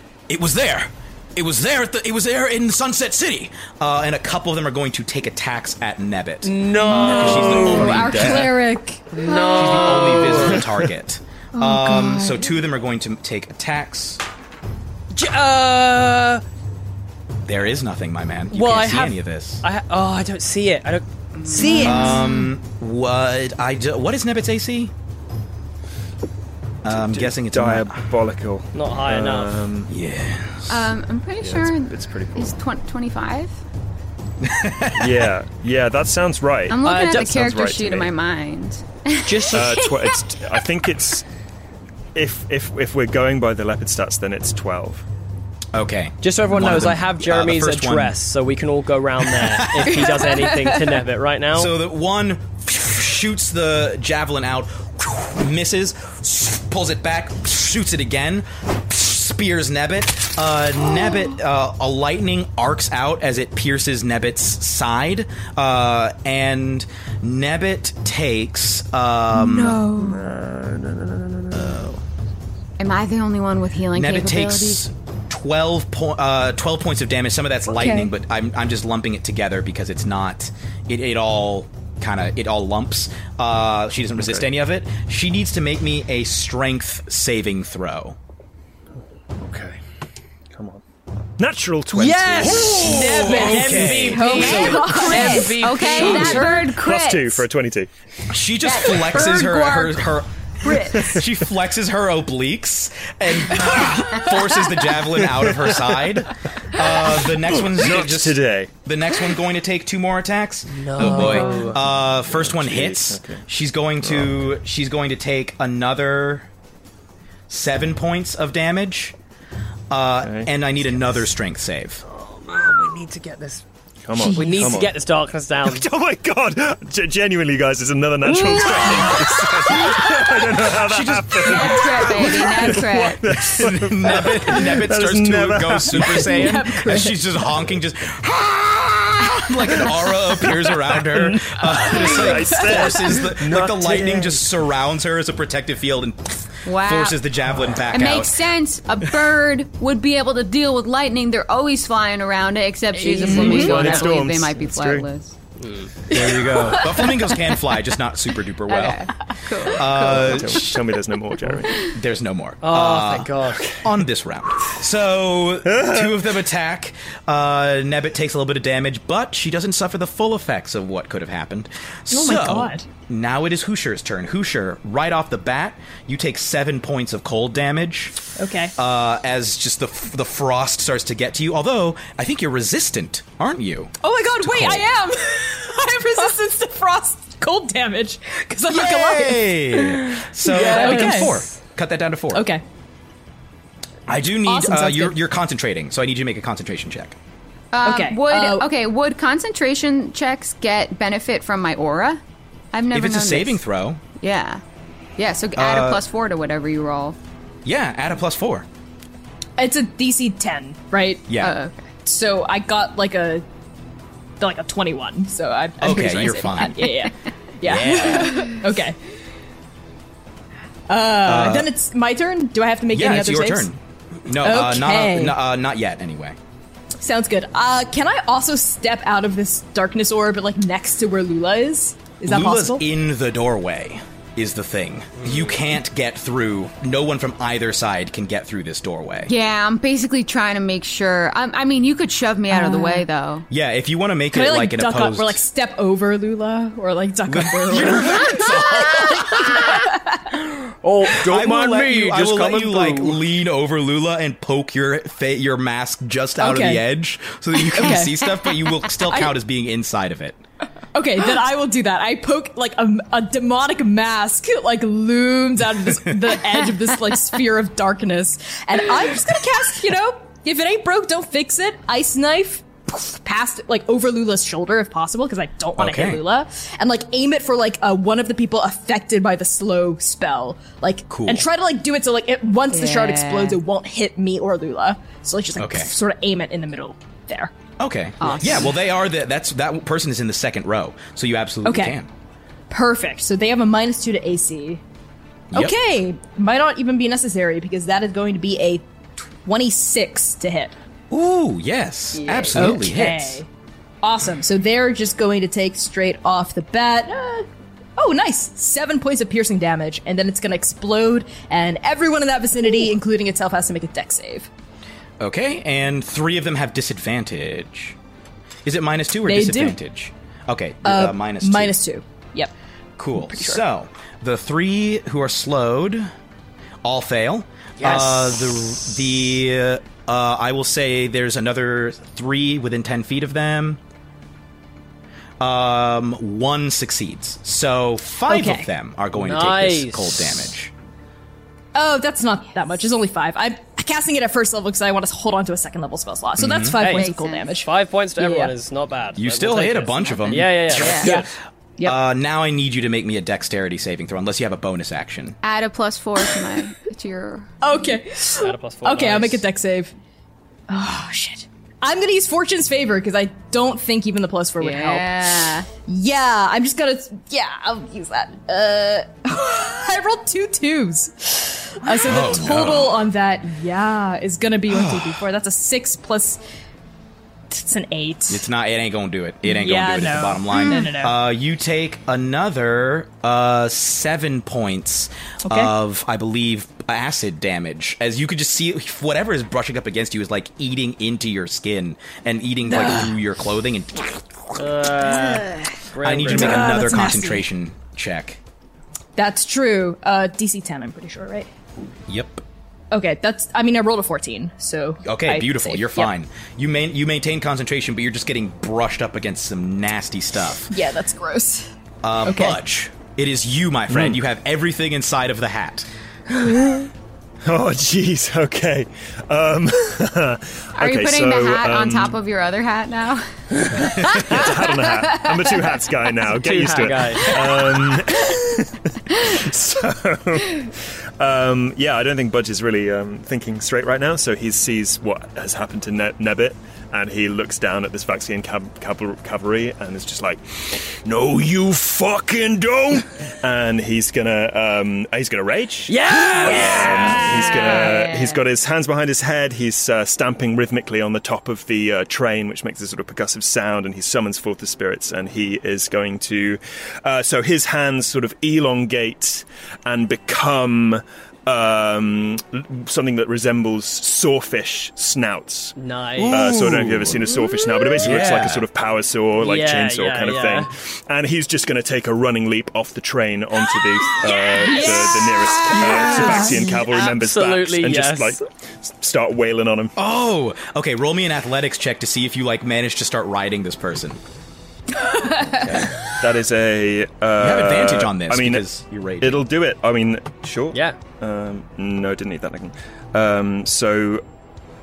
"It was there. It was there. At the, it was there in Sunset City." Uh, and a couple of them are going to take attacks at Nebbit. No. She's the only Our dead- cleric. She's the only Oh. visible target. um, so two of them are going to take attacks. J- uh, There is nothing, my man. You well, can't I see have any of this. I ha- oh, I don't see it. I don't see it. Um, what I do, what is Nebit's AC? Uh, I'm guessing it's not- diabolical. Not high enough. Yeah. um, I'm pretty sure it's, it's pretty cool. it's twen- 25. yeah, yeah, that sounds right. I'm Uh, that looking at sounds the character right to sheet in my me. mind. Just Uh, tw- it's, I think it's if if if we're going by the leopard stats, then it's twelve. Okay. Just so everyone One of knows, them- I have uh, the Jeremy's first one- address, so we can all go round there if he does anything to Nebbit right now. So that one shoots the javelin out, misses, pulls it back, shoots it again, spears Nebbit. Uh, Nebbit, uh, a lightning arcs out as it pierces Nebbit's side, uh, and Nebbit takes. Um, Am I the only one with healing Nebbit capabilities? takes 12, po- uh, 12 points of damage. Some of that's lightning, but I'm, I'm just lumping it together because it's not. It, it all kind of it all lumps. Uh, she doesn't resist any of it. She needs to make me a strength saving throw. Okay, come on. Natural twenty. Nebbit, Okay. MVP. Okay, that bird crits. Plus two for a twenty-two. She just flexes her her, bird her she flexes her obliques and forces the javelin out of her side. Uh, the next one's Not just today. The next one going to take two more attacks. No. Oh boy. Uh, first one hits. okay. She's going to she's going to take another seven points of damage. Uh, Okay. And I need another strength save. We need to get this. Come on, We need come to on. get this darkness down. Oh my god! G- genuinely, guys, it's another natural twenty. I don't know how that happened. Ned crit, baby, Ned crit. Nebbit, Nebbit has starts to never go Super Saiyan, and she's just honking, just "Ah!" like an aura appears around her. Uh, just I like said, forces the, like the not lightning today. just surrounds her as a protective field and Wow. forces the javelin back It out. makes sense. A bird would be able to deal with lightning. They're always flying around it, except she's a flamingo. Flying and I believe they storms. might be It's true. flightless. There you go. But flamingos can fly, just not super duper well. Okay, cool. Uh, Tell, tell me there's no more, Jeremy. there's no more. Oh, Uh, thank God. on this round. So two of them attack. Uh, Nebbit takes a little bit of damage, but she doesn't suffer the full effects of what could have happened. Oh so, my God. Now it is Hoosier's turn. Hoosier, right off the bat, you take seven points of cold damage Okay. uh, as just the the frost starts to get to you. Although I think you're resistant, aren't you? oh my god, wait, cold. I am! I have resistance to frost cold damage because I'm a Goliath. Yay! so that becomes Okay. four. Cut that down to four. Okay. I do need Awesome, uh, sounds you're good. you're concentrating, so I need you to make a concentration check. Um, okay. Would uh, okay? Would concentration checks get benefit from my aura? I've never. If it's a known saving this. throw, Yeah. Yeah. So add Uh, a plus four to whatever you roll. yeah, add a plus four. It's a DC 10, right? Yeah. Uh, okay. So I got like a like a 21. So I, I'm Okay, pretty sure I you're saved fine. that. Yeah, yeah, yeah. okay. Uh, then it's my turn. Do I have to make yeah, any it's other your saves? turn. No, uh, not Okay. no, uh, not yet. Anyway, Sounds good. Uh, can I also step out of this darkness orb, like next to where Lula is? Is that Lula's possible? in the doorway. is the thing. You can't get through. No one from either side can get through this doorway. Yeah, I'm basically trying to make sure. Um, I mean, you could shove me out of the way, though. Yeah, if you want to make Can it I like, like, an duck opposed, up or like step over Lula or like duck up over? Oh, I don't will mind let me. you, I just will let coming you like through. lean over Lula and poke your fa- your mask just out of Okay. the edge so that you can Okay. see stuff, but you will still count as being inside of it. Okay, then I will do that. I poke like a, a demonic mask like looms out of this, the edge of this like sphere of darkness, and I'm just gonna cast. You know, if it ain't broke, don't fix it. Ice knife poof, past like over Lula's shoulder if possible because I don't want to Okay. hit Lula, and like aim it for like uh, one of the people affected by the slow spell. Like Cool. and try to like do it so like it, once the shard Yeah. explodes, it won't hit me or Lula. So like just like Okay. sort of aim it in the middle there. Okay. Yeah. Well, they are the that's that person is in the second row, so you absolutely Okay. can. Perfect. So they have a minus two to AC. Yep. Okay, might not even be necessary because that is going to be a 26 to hit. Ooh, yes, absolutely hits. Okay. Awesome. So they're just going to take straight off the bat. uh, oh, nice. Seven points of piercing damage, and then it's going to explode, and everyone in that vicinity, including itself, has to make a deck save. Okay, and three of them have disadvantage. Is it minus two or They do. disadvantage? Okay, uh, minus two. Minus two. Yep. Cool. So the three who are slowed all fail. Yes. Uh, the the uh, I will say there's another three within ten feet of them. Um, one succeeds. So five Okay. of them are going to take this Nice. cold damage. Oh, that's not that much. It's only five. I'm casting it at first level because I want to hold on to a second level spell slot. So that's Mm-hmm. five Hey. points of Makes cold sense. damage. Five points to everyone Yeah. is not bad. You Like, still we'll take hit a it. bunch of them. Yeah, yeah, yeah. Yeah. Yep. Uh, now I need you to make me a dexterity saving throw, unless you have a bonus action. Add a plus four to my to your. okay. Add a plus four. Okay, I'll Nice. make a deck save. Oh shit. I'm gonna use Fortune's favor because I don't think even the plus four would help. Yeah. Yeah, I'm just gonna. Yeah, I'll use that. Uh, I rolled two twos. Uh, so the Oh, no. total on that, yeah, is gonna be one, two, three, four. That's a six plus. It's an eight. It's not. It ain't gonna do it. It ain't gonna Yeah, do it. It's no. the bottom line. No, no, no. Uh, you take another uh, seven points Okay. of, I believe, acid damage. As you could just see, whatever is brushing up against you is like eating into your skin and eating like through your clothing. And I need you to make Ah, another that's nasty. concentration check. That's true. Uh, DC ten, I'm pretty sure, right? Yep. Okay, that's. I mean, I rolled a fourteen, so Okay, I beautiful. saved. You're Yep. fine. You main, you maintain concentration, but you're just getting brushed up against some nasty stuff. Yeah, that's gross. Um, Okay. Hmm. Budge, it is you, my friend. You have everything inside of the hat. Oh, jeez. Okay. Um, Are okay, you putting so, the hat on um, top of your other hat now? hat on a hat. I'm a two hats guy now. Get used to it. Guy. Um, yeah, I don't think Budge is really um, thinking straight right now. So he sees what has happened to ne- Nebbit, and he looks down at this Vaxian cab- cab- cavalry and is just like, "No, you fucking don't!" and he's gonna um, he's gonna rage. Um, he's gonna. He's got his hands behind his head. He's uh, stamping rhythmically on the top of the uh, train, which makes a sort of percussive sound. And he summons forth the spirits. And he is going to. Uh, so his hands sort of elongate and become um, l- something that resembles sawfish snouts. nice. Uh, so I don't know if you've ever seen a sawfish now, but it basically looks Yeah. like a sort of power saw, like Yeah, chainsaw yeah, kind of yeah. thing. And he's just going to take a running leap off the train onto the uh, the, the nearest uh, Sabaxian cavalry member's backs Absolutely, and yes. just like s- start wailing on him. Oh, okay. Roll me an athletics check to see if you like manage to start riding this person. That is a uh, have advantage on this I mean, because you're raging. it'll do it. I mean, sure. Yeah. Um, no, I didn't need that. Again. Um, so